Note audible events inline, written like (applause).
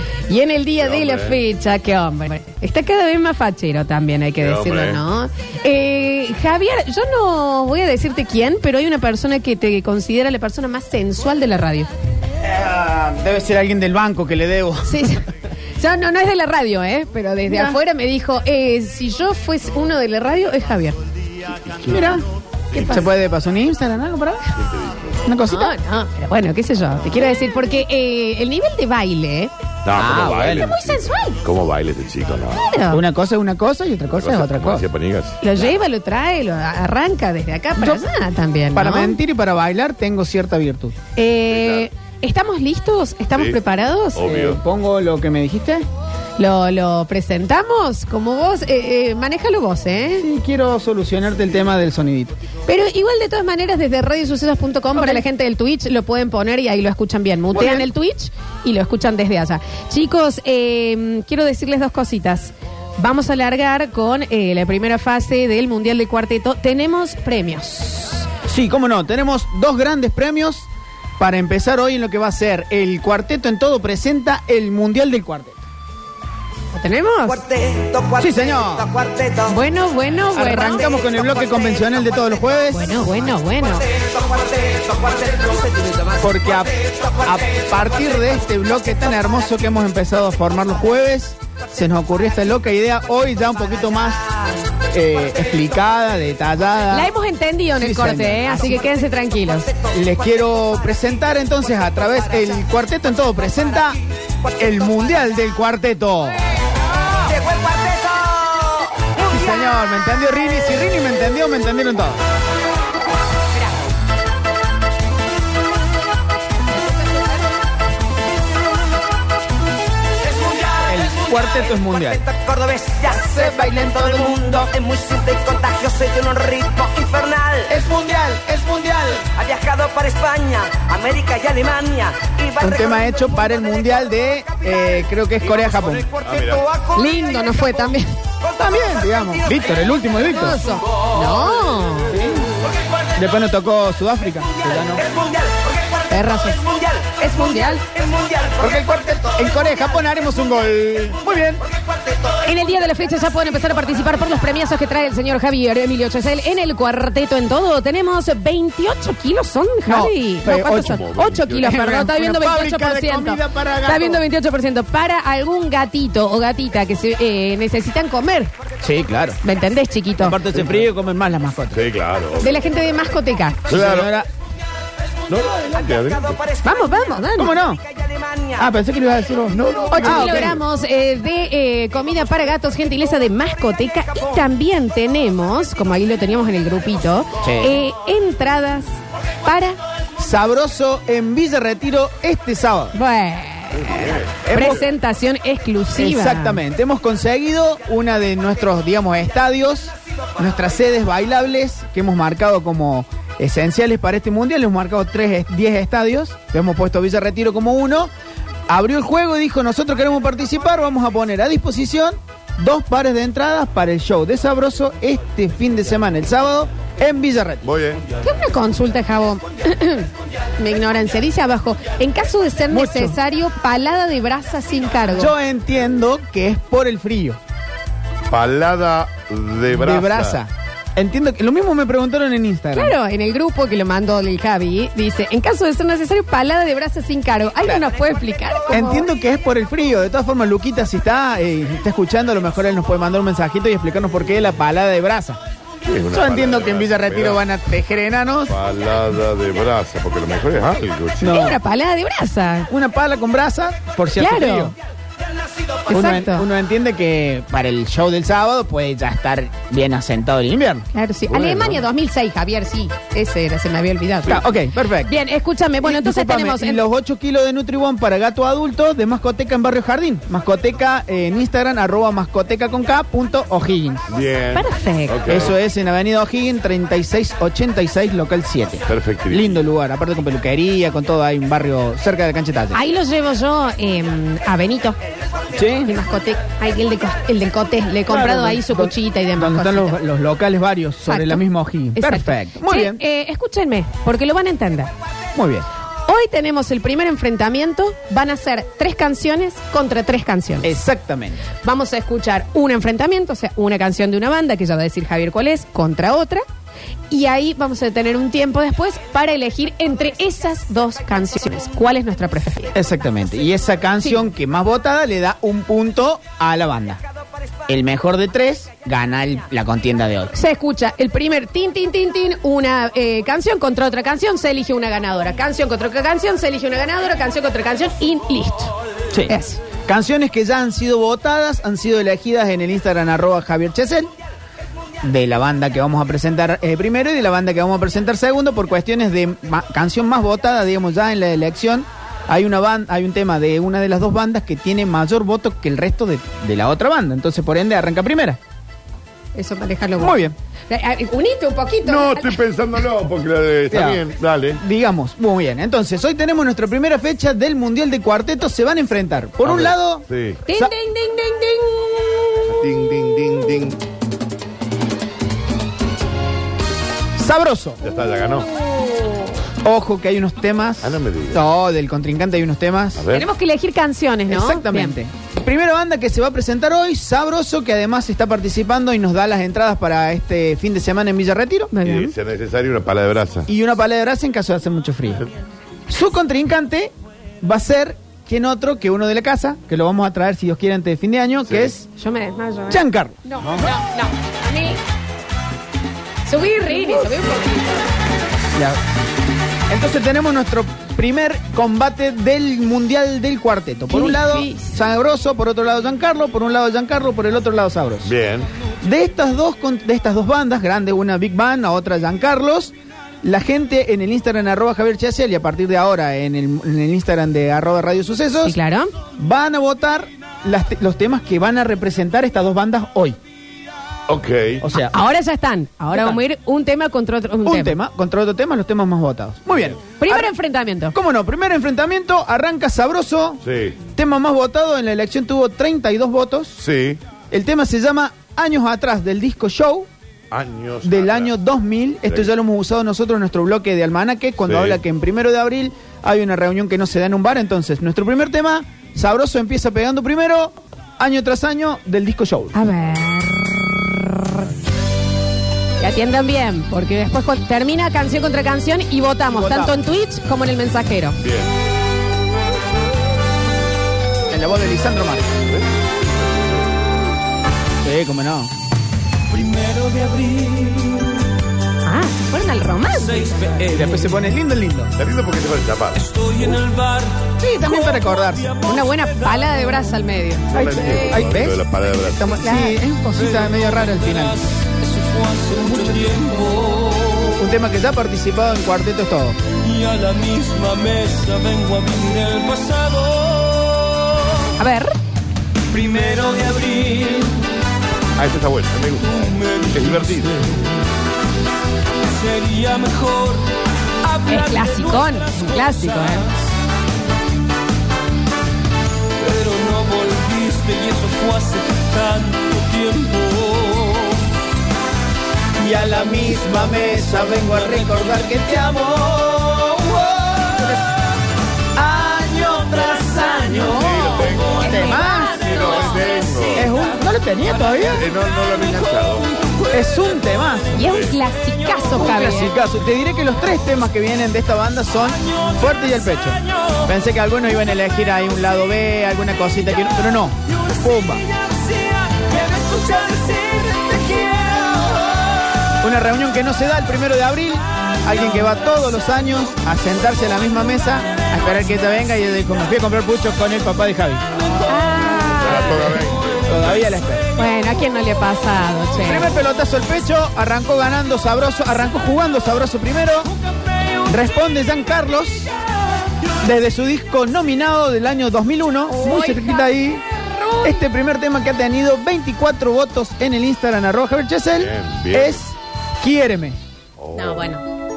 Y en el día Qué de la hombre. fecha, qué hombre. Está cada vez más fachero también, hay que Qué decirlo, hombre. ¿no? Eh, Javier, yo no voy a decirte quién, pero hay una persona que te considera la persona más sensual de la radio. Ah, Debe ser alguien del banco que le debo. Sí, sí. Ya no, no es de la radio, ¿eh? Pero desde Mira. afuera me dijo, eh, si yo fuese uno de la radio, es Javier. Mira, ¿Qué pasa? Ah, ¿se puede pasar un Instagram algo para ver? ¿Una No, cosita? no, pero bueno, qué sé yo. Te quiero decir, porque eh, el nivel de baile, ¿eh? No, ¿cómo Ah, bueno. baila? Es muy sensual. ¿Cómo baile este chico? No. claro, Una cosa es una cosa y otra cosa es otra Como decía cosa. Panigas. lo lleva, lo trae, lo a- arranca desde acá para Yo- allá también. ¿no? Para mentir y para bailar tengo cierta virtud. Eh, ¿Estamos listos? ¿Estamos Sí. preparados? Oh. Obvio. Eh, pongo lo que me dijiste. ¿Lo, lo presentamos? Como vos, eh, eh, manejalo vos, ¿eh? Sí, quiero solucionarte el tema del sonidito. Pero igual de todas maneras desde radiosucesos.com para la gente del Twitch lo pueden poner y ahí lo escuchan bien. Mutean bien. el Twitch y lo escuchan desde allá. Chicos, eh, quiero decirles dos cositas. Vamos a alargar con eh, la primera fase del Mundial de Cuarteto. Tenemos premios. Sí, cómo no, tenemos dos grandes premios para empezar hoy en lo que va a ser el Cuarteto en Todo presenta el Mundial del Cuarteto. ¿Lo tenemos? Cuarteto, cuarteto, Sí, señor. Cuarteto, Bueno, bueno, bueno. Arrancamos con el bloque convencional de todos los jueves. Bueno, bueno, bueno. cuarteto, cuarteto, cuarteto, se tiene que llamar Porque a, a partir de este bloque tan hermoso que hemos empezado a formar los jueves, se nos ocurrió esta loca idea hoy ya un poquito más eh, explicada, detallada. La hemos entendido en Sí, el corte, señor. ¿eh? así que quédense tranquilos. Les quiero presentar entonces a través el cuarteto en todo presenta el Mundial del Cuarteto. Llegó el cuarteto. Sí, señor, me entendió Rini. Si Rini me entendió, me entendieron todos. El cuarteto es mundial. Cuarteto cordobés ya se baila en todo el mundo. Es muy simple y contagioso y tiene un ritmo infernal. Es mundial, es mundial. Ha viajado para España, América y Alemania. Y va Un tema recorriendo hecho para el mundial de, eh, creo que es Corea-Japón. el Ah, cuarteto a Corea y Lindo, no fue también. También, digamos. Víctor, el último de Víctor. No. Después nos tocó Sudáfrica. que ya no. Es mundial, porque el cuarteto Tenés razón. es mundial, Es mundial. es mundial, Porque el cuarteto, en Corea-Japón haremos un gol. Muy bien. En el día de la fecha ya pueden empezar a participar por los premiazos que trae el señor Javier Emilio Chesel en el cuarteto en todo. Tenemos 28 kilos, ¿son, Javi? No, eh, ¿cuántos ocho. son? 8 kilos, perdón, está viendo Una fábrica de 28%. comida para Está gatos. viendo 28%. Para algún gatito o gatita que se, eh, necesitan comer. Sí, claro. ¿Me entendés, chiquito? Aparte se frío y comen más las mascotas. Sí, claro. De la gente de Mascoteca. Claro. Señora, No, no, adelante, adelante. Vamos, vamos, vamos. ¿Cómo no? Ah, pensé que le iba a decir vos. No, ah, 8 kilogramos eh, de eh, comida para gatos, gentileza de mascoteca. Y también tenemos, como ahí lo teníamos en el grupito, Sí. eh, entradas para. Sabroso en Villa Retiro este sábado. Bueno, presentación exclusiva. Exactamente. Hemos conseguido una de nuestros, digamos, estadios, nuestras sedes bailables que hemos marcado como esenciales para este mundial. Hemos marcado 3, 10 estadios. Le hemos puesto Villa Retiro como uno. Abrió el juego y dijo, nosotros queremos participar, vamos a poner a disposición dos pares de entradas para el show de Sabroso este fin de semana, el sábado, en Villa Retiro. Muy bien. Tengo una consulta, Jabo. (clears throat) Mi ignorancia. Dice abajo: en caso de ser Mucho. necesario, palada de brasa sin cargo. Yo entiendo que es por el frío. Palada de brasa. De brasa. Entiendo que lo mismo me preguntaron en Instagram. Claro, en el grupo que lo mandó el Javi, dice: en caso de ser necesario, palada de brasa sin cargo. ¿Alguien Claro. nos puede explicar? cómo- Entiendo que es por el frío. De todas formas, Luquita, si está, eh, está escuchando, a lo mejor él nos puede mandar un mensajito y explicarnos por qué la palada de brasa. ¿Qué es una Yo palada entiendo de que en brasa? Villa Retiro Mirá. van a tejer enanos. Palada de brasa, porque lo mejor es algo. chico. Es No. una palada de brasa. Una pala con brasa, por si hace Claro. frío. Uno, Exacto. en- uno entiende que para el show del sábado puede ya estar bien asentado el invierno. Claro, sí. Bueno. Alemania 2006, Javier, sí. Ese era, se me había olvidado. Está, Ah, ok, perfecto. Bien, escúchame. Eh, Bueno, entonces Disculpame, tenemos. y los 8 kilos de Nutribón para gato adulto de Mascoteca en Barrio Jardín. Mascoteca eh, en Instagram, arroba mascoteca con K punto O'Higgins. Bien. Perfecto. Ok. Eso es en Avenida O'Higgins, 3686, local 7. Perfecto. Lindo lugar, aparte con peluquería, con todo, hay un barrio cerca de la cancha de Talleres. Ahí lo llevo yo eh, a Benito, mi Sí. mascote. Ay, el, de, cos- el del cote. Le he comprado Claro, ahí su don- cuchita y demás. Donde están cositas. los, los locales varios sobre Exacto. la misma O'Higgins. Exacto. Perfecto. Muy Che, bien, eh, escúchenme, porque lo van a entender. muy bien. Hoy tenemos el primer enfrentamiento. Van a ser tres canciones contra tres canciones. Exactamente. Vamos a escuchar un enfrentamiento, o sea, una canción de una banda, que ya va a decir Javier cuál es, contra otra. Y ahí vamos a tener un tiempo después para elegir entre esas dos canciones. ¿Cuál es nuestra preferida? Exactamente. Y esa canción que más votada le da un punto a la banda. El mejor de tres gana el- la contienda de hoy. Se escucha el primer tin, tin, tin, tin, una eh, canción contra otra canción, se elige una ganadora. Canción contra otra canción, se elige una ganadora, canción contra canción y listo. Sí. Eso. Canciones que ya han sido votadas, han sido elegidas en el Instagram arroba Javier Chesel. De la banda que vamos a presentar eh, primero y de la banda que vamos a presentar segundo por cuestiones de ma- canción más votada, digamos, ya en la elección. Hay una ban- hay un tema de una de las dos bandas que tiene mayor voto que el resto de, de la otra banda. Entonces, por ende, arranca primera. Eso para dejarlo Muy vos. bien. Eh, eh, Unite un poquito. No, estoy pensándolo porque eh, está Ya. bien. Dale. Digamos, muy bien. Entonces, hoy tenemos nuestra primera fecha del Mundial de Cuartetos. Se van a enfrentar. Por A un ver, lado, Sí. Ding, ding, ding, ding, ding. Ding, ding, ding, ding. Sabroso. Ya está, ya ganó. Uh. Ojo que hay unos temas. Ah, no me digas. No, del contrincante hay unos temas. A ver. Tenemos que elegir canciones, ¿no? Exactamente. Bien. Primera banda que se va a presentar hoy, Sabroso, que además está participando y nos da las entradas para este fin de semana en Villa Retiro. Muy bien. Y sea necesario una pala de brasa. Y una pala de brasa en caso de hacer mucho frío. Su contrincante va a ser quien otro que uno de la casa, que lo vamos a traer si Dios quiere antes de fin de año, que es Yo me desmayo. ¿eh? Giancarlo. No, no, no. A mí. Subí, Rini, subí un poquito. Ya. Entonces tenemos nuestro primer combate del Mundial del Cuarteto. Por Qué un lado, difícil. Sabroso, por otro lado, Giancarlo, por un lado, Giancarlo, por el otro lado, Sabroso. Bien. De estas dos con- de estas dos bandas, grande una Big Band, la otra Giancarlos, la gente en el Instagram arroba Javier Chasiel y a partir de ahora en el, en el Instagram de arroba Radio Sucesos Sí, claro. van a votar las te- los temas que van a representar estas dos bandas hoy. Ok. O sea, Ahora ya están. Ahora Ya vamos a ir un tema contra otro. Ah, Un, un tema. contra otro tema, los temas más votados. Muy bien. Primer Arran- enfrentamiento. ¿Cómo no? Primer enfrentamiento, arranca sabroso. Sí. Tema más votado en la elección tuvo 32 votos. Sí. El tema se llama Años atrás del disco Show. Años. del atrás. año 2000. Esto Sí. ya lo hemos usado nosotros en nuestro bloque de almanaque, cuando Sí. habla que en primero de abril hay una reunión que no se da en un bar. Entonces, nuestro primer tema, Sabroso, empieza pegando primero, año tras año, del disco show. A ver. Que atiendan bien, porque después cu- termina canción contra canción y votamos, Y votamos. tanto en Twitch como en el mensajero. Bien. En la voz de Lisandro Márquez. Sí, cómo no. Primero de abril, Ah, se fueron al romance. 6 Y pm. después se pone lindo, lindo. Está lindo porque se va a tapar. Estoy en el bar. Sí, también para acordarse. Una buena pala de brasa al medio. No la entiendo, ahí lo ves. de la pala de brasa. Estamos- Sí, es cosita medio rara al final. Eso fue hace mucho tiempo. Un tema que ya ha participado en cuarteto es todo. Y a la misma mesa vengo a vivir el pasado. A ver. Primero de abril, Ah, esto está bueno. Me gusta. Es divertido. sería mejor hablar Es de clasicón, nuestras un clásico, ¿eh? cosas. Pero no volviste y eso fue hace tanto tiempo. Y a la misma mesa vengo a recordar que te amo. Año tras año. Temazo. Sí, lo tengo. Es un, ¿No lo tenía todavía? Eh, no, no lo había enganchado. Es un temazo. Y es un clasicazo, Un Javier. clasicazo. Te diré que los tres temas que vienen de esta banda son Fuerte y el Pecho. Pensé que algunos iban a elegir ahí un lado B, alguna cosita que no, pero no. Pumba. Una reunión que no se da el primero de abril. Alguien que va todos los años a sentarse a la misma mesa, a esperar que ella venga y desde como fui a comprar puchos con el papá de Javi. Ah, Está toda bien. Todavía la espera. Bueno, ¿a quién no le ha pasado, Primer che? pelotazo al pecho, arrancó ganando Sabroso, arrancó jugando Sabroso primero. Responde Jean Carlos desde su disco nominado del año 2001, muy cerquita ahí. Este primer tema que ha tenido 24 votos en el Instagram arroba Javier Chesel Bien, bien. es Quiéreme. Oh. No, bueno.